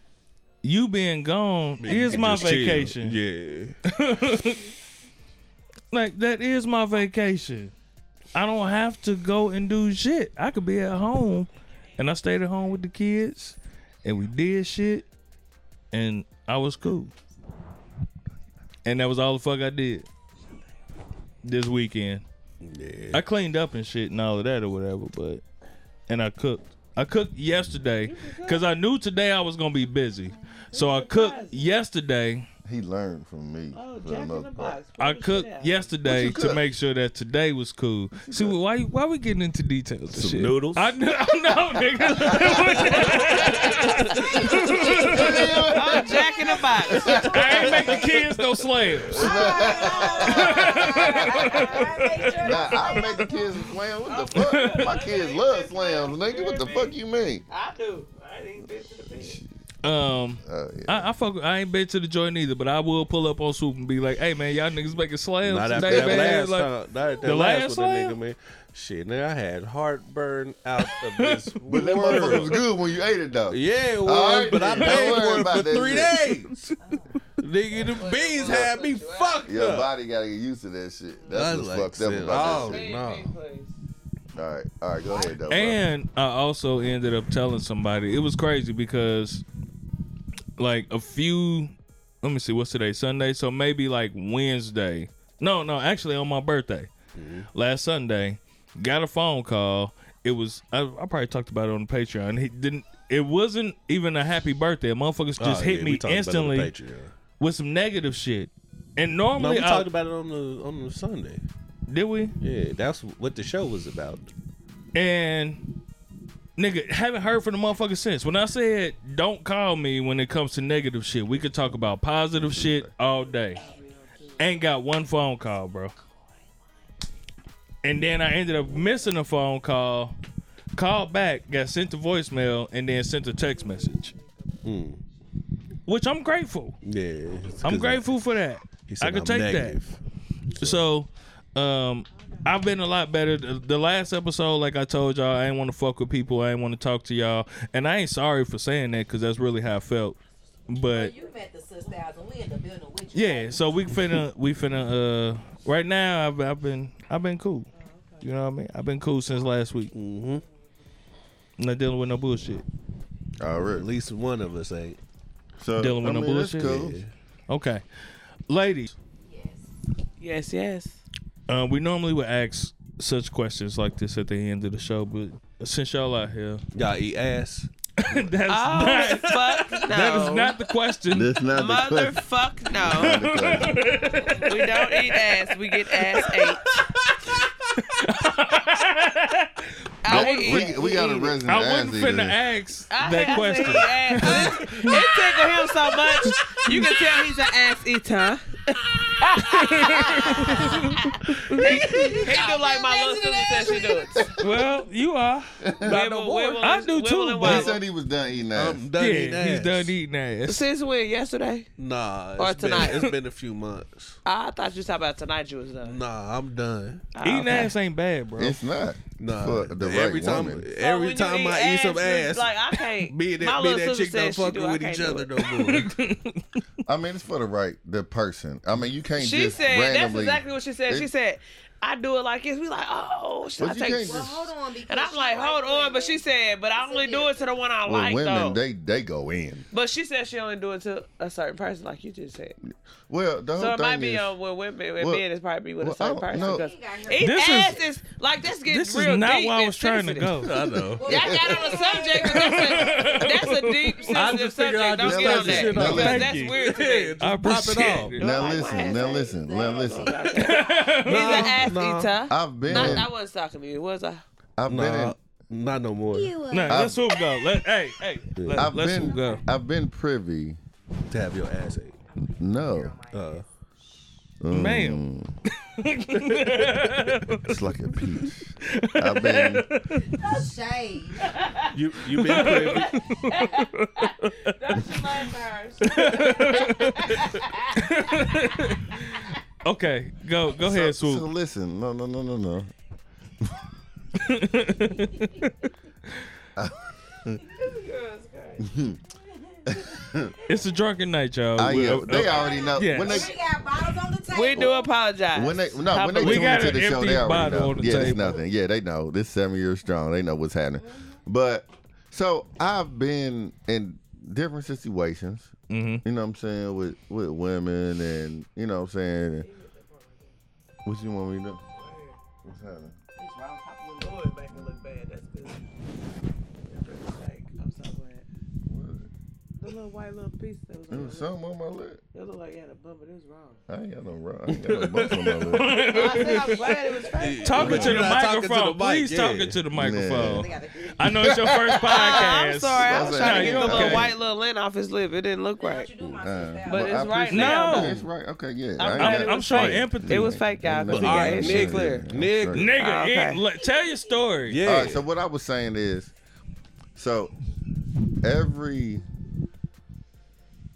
you being gone is my Just chill. vacation. Yeah. Like that is my vacation. I don't have to go and do shit. I could be at home, and I stayed at home with the kids, and we did shit, and I was cool. And that was all the fuck I did this weekend. Yeah. I cleaned up and shit and all of that or whatever, but and I cooked. I cooked yesterday because I knew today I was gonna be busy, so I cooked yesterday. He learned from me. Oh, for the Jack in most the part. Box. I Pull the cooked shit out. yesterday What you cook? to make sure that today was cool. See, why why we getting into details? and Some shit? noodles? I know, I know, nigga. Oh, Jack in the Box. I ain't making kids no slaves. Nah, I make the kids some slams. What the Oh. fuck? My kids love slams, nigga. What the fuck you mean? I do. I ain't been to the bitch. Um, Oh yeah. I, I fuck. with- I ain't been to the joint either, but I will pull up on Swoop and be like, "Hey man, y'all niggas making slams Not after today, that man." last like, time. Not at that The last, last one, that one? nigga, man. Shit, nigga, I had heartburn out of this But that motherfucker was world. good when you ate it though. Yeah, it was, All right, but I then. Don't paid worry for it about for that three shit. days. nigga, the beans had me fucked Your up. body gotta get used to that shit. I That's was what's like, fucked up shit, about oh. that shit. No. All right, all right, go ahead Oh, though. bro. And I also ended up telling somebody. It was crazy because, like, a few. Let me see. What's today? Sunday. So maybe like Wednesday. No, no. Actually, on my birthday, Mm-hmm. last Sunday, got a phone call. It was. I, I probably talked about it on the Patreon. He didn't. It wasn't even a happy birthday. Motherfuckers just Oh, hit yeah, we me talked about it on the instantly Patreon. with some negative shit. And No, normally, we I, talked about it on the on the Sunday. did we? Yeah, that's what the show was about. And nigga, haven't heard from the motherfucker since. When I said don't call me when it comes to negative shit, we could talk about positive shit all day. Ain't got one phone call, bro. And then I ended up missing a phone call, called back, got sent a voicemail, and then sent a text message. Hmm. Which I'm grateful. Yeah, it's I'm 'cause grateful for that. he said I could I'm take that. negative. So, um, I've been a lot better. The the last episode, like I told y'all, I ain't want to fuck with people. I ain't want to talk to y'all, and I ain't sorry for saying that because that's really how I felt. But You met the sisters and we in the building with you. yeah, so we finna we finna uh right now. I've I've been I've been cool. You know what I mean? I've been cool since last week. Mm-hmm. Not dealing with no bullshit. At Already. least one of us ain't. So Dealing with I no mean, that's bullshit. cool. Okay, ladies. Yes, yes. Uh, we normally would ask such questions like this at the end of the show, but since y'all out here, Y'all eat ass. that's Oh, not, fuck no. that is not the question. That's not the question. Motherfuck no. Not the question. We don't eat ass. We get ass ate. I wouldn't We, eat- we got a resident I wasn't ass finna eater. ask I that have to question. eat ass. It tickled him so much. You can tell he's an ass eater. he he do like my little sister said she do it. Well, you are. Wibble, wibble, I do too, wibble, but- He wibble. said he was done eating ass. I'm done yeah, eating ass. he's done eating ass. Since when? Yesterday? Nah, Or it's been- tonight. it's been a few months. I thought you was talking about tonight you was done. Nah, I'm done. Oh, Eating okay. ass ain't bad, bro. It's not. Nah, For the right every time, woman. So Oh, when every you time I eat some it's ass, Like, I can't. me and my that, me and little that sister chick don't said she fucking do, I with can't each do other it. no more. I mean, it's for the right the person. I mean, you can't She just said, that's randomly. exactly what she said. she It- said, I do it like this. We like, oh, should But I you take can't Well, just- hold on. Because And I'm she like, hold women. on, but she said, but I It's a only do it to the one I Well, like women, though. they they go in. but she said she only do it to a certain person, like you just said. Well, the whole So it thing might be is, on with women, with Well, men, it's probably with well, a certain I don't person. know. Because He got her- eating This is- ass is, like that's getting This real is not deep where I and was trying to sensitive. go. I know. Y'all got on a subject, but that's a, that's a deep, I sensitive just figured subject. I'd Don't just get on cut the that. shit Now off. Because listen. that's Thank you. weird to me. I appreciate off. it. Now Like, why listen, is now that? listen, now listen. He's an ass nah. eater. I've been, Not, in, I wasn't talking to you, was I? I've been, Nah, in, not no more. Nah, let's swoop go. Let, hey, hey, let, I've us been, swoop go. I've been privy. To have your ass ate. No, Uh, um, Ma'am. it's like a peach. I've been, Shade. you you been privy? Okay, go go so, ahead, so swoop. listen, no, no, no, no, no. It's a drunken night, y'all. Oh, I, We- yeah, uh, they uh, already know yes. when they We got bottles on the table. We do apologize. when they no when they We tune got into an the show empty they already bottle know. on the yeah, it's table. nothing. Yeah, they know. This seven years strong. They know what's happening. But so I've been in different situations. Mhm. You know what I'm saying with with women and you know what I'm saying. and- what you want me to do? What's happening? What is it? The little white little piece that was There on was something on my lip. It looked like you had a bum, but it was wrong. I ain't got no rock. I ain't got no bumps on my lip. I said I'm glad it was fake. Talking to You're the not talking to microphone. the mic, Please yeah. talking to the microphone. They got the- I know it's your first podcast. I'm sorry. I was That's trying to okay. get the little Okay. white little lint off his lip. It didn't look right. What you do, my Uh, sister? I But it's right appreciate- now. Yeah, It's right. Okay, yeah. I ain't I'm- got- it I'm was showing fake. empathy. It was fake, guys. Nothing. But we got Alright, it. nigga. nigga. I'm sorry. Nigga, Oh, okay. it, look, tell your story. Yeah. All right. So what I was saying is, so every